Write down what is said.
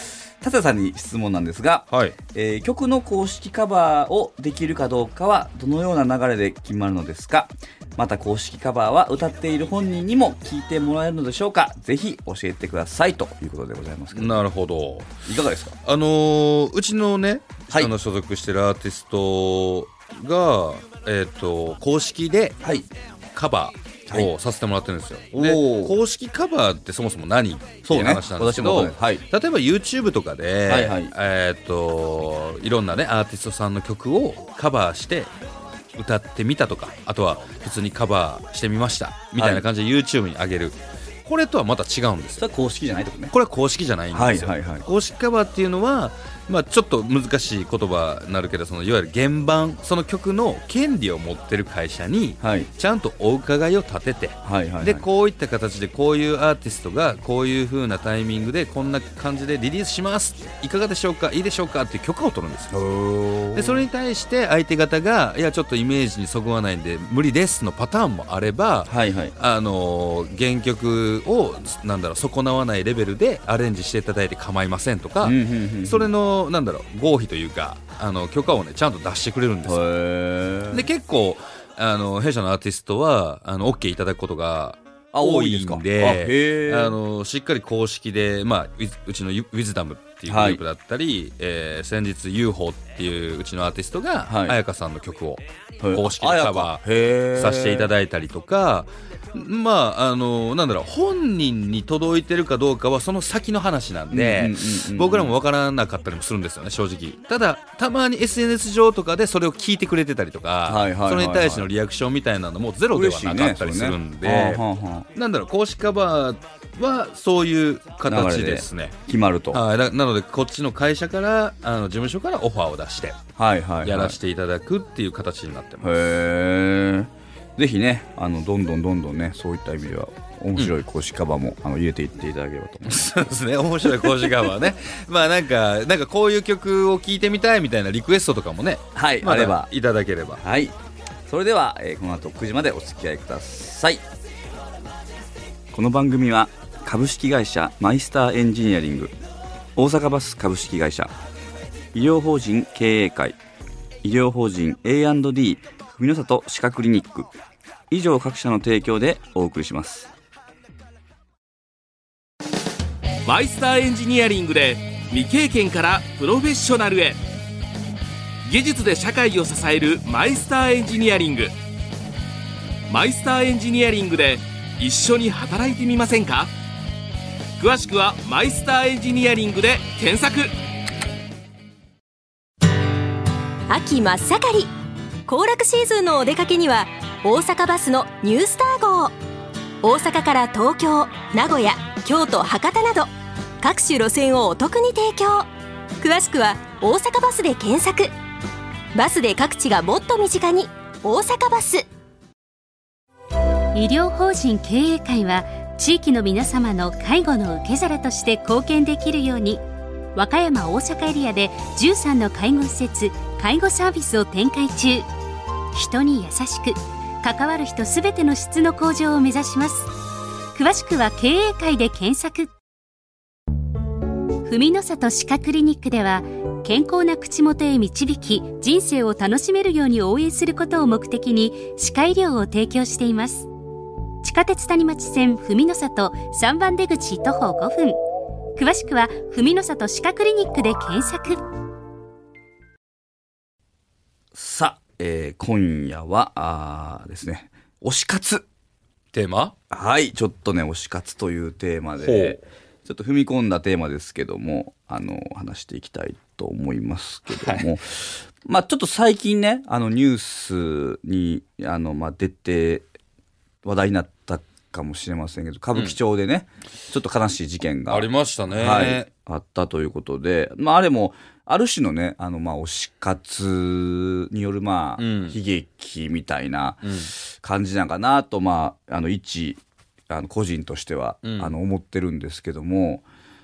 達也さんに質問なんですが、はいえー曲の公式カバーをできるかどうかはどのような流れで決まるのですかまた公式カバーは歌っている本人にも聴いてもらえるのでしょうかぜひ教えてくださいということでございますけどなるほどいかがですかあのーうちのね、はいあの所属してるアーティストがえっ、と公式ではいカバーをさせてもらってるんですよ、おーで公式カバーってそもそも何ってそういうね話なんです私けもど、わかんないはい例えば YouTube とかで、はいはいえー、といろんなねアーティストさんの曲をカバーして歌ってみたとかあとは普通にカバーしてみましたみたいな感じで YouTube に上げるこれとはまた違うんですよそれは公式じゃないってことねこれは公式じゃないんですよ、はいはいはい公式カバーっていうのは、まあ、ちょっと難しい言葉になるけどそのいわゆる原版その曲の権利を持ってる会社にはいちゃんとお伺いを立てて、はいはいはいでこういった形でこういうアーティストがこういう風なタイミングでこんな感じでリリースしますいかがでしょうかいいでしょうかっていう許可を取るんですよでそれに対して相手方がいやちょっとイメージにそぐわないんで無理ですのパターンもあれば、はいはいあのー原曲をなんだろう損なわないレベルでアレンジしていただいて構いませんとか、うんうんうんそれのなんだろう合否というかあの許可をねちゃんと出してくれるんですよ。へで結構あの弊社のアーティストはあの OK いただくことがあ多多いいんんでですかあへーあのしっかり公式で、まあ、ウィズうちのウィズダムっていうグループだったり、えー先日 UFO っていううちのアーティストがはい彩香さんの曲をはい公式でカバーさせていただいたりとか、まああのなんだろう本人に届いてるかどうかはその先の話なんで、うんうんうんうん僕らも分からなかったりもするんですよね正直ただたまに SNS 上とかでそれを聞いてくれてたりとはいはいか、はいはいそれに対してのリアクションみたいなのもゼロではなかったりするんで、嬉しいねそれねはあはあはなんだろう公式カバーはそういう形ですね。あ決まるとははい、ななのでこっちの会社からあの事務所からオファーを出していはいはいやらせていただくっていう形になってます。へえぜひねあのどんどんどんどんねそういった意味では面白い公式カバーも、あの入れていっていただければと思いますそうですね面白い公式カバーね まあなんかなんかこういう曲を聴いてみたいみたいなリクエストとかもねはいまだあればいただければはいそれでは、えーこの後9時までお付き合いくださいこの番組は株式会社マイスターエンジニアリング大阪バス株式会社医療法人経営会医療法人 A&D 文の里歯科クリニック以上各社の提供でお送りしますマイスターエンジニアリングで未経験からプロフェッショナルへ技術で社会を支えるマイスターエンジニアリングマイスターエンジニアリングで一緒に働いてみませんか詳しくは「マイスターエンジニアリング」で検索秋真っ盛り行楽シーズンのお出かけには大阪バスのニュースター号大阪から東京名古屋京都博多など各種路線をお得に提供詳しくは「大阪バス」で検索バスで各地がもっと身近に「大阪バス」医療法人経営会は地域の皆様の介護の受け皿として貢献できるように和歌山大阪エリアで13の介護施設介護サービスを展開中人に優しく関わる人すべての質の向上を目指します詳しくは経営会で検索文の里歯科クリニックでは健康な口元へ導き人生を楽しめるように応援することを目的に歯科医療を提供しています地下鉄谷町線文の里3番出口徒歩5分詳しくは文の里歯科クリニックで検索さあ、えー今夜はあーですね推し活テーマはいちょっとね推し活というテーマほでうちょっと踏み込んだテーマですけどもあの話していきたいと思いますけども、まあちょっと最近ねあのニュースにあの、まあ、出て話題になったかもしれませんけど歌舞伎町でね、ちょっと悲しい事件がありましたね。はい、あったということで、まあ、あれもある種のねあのまあ推し活によるまあうん悲劇みたいなうん感じなんかなと、まあ、あの一あの個人としては、うんあの思ってるんですけども、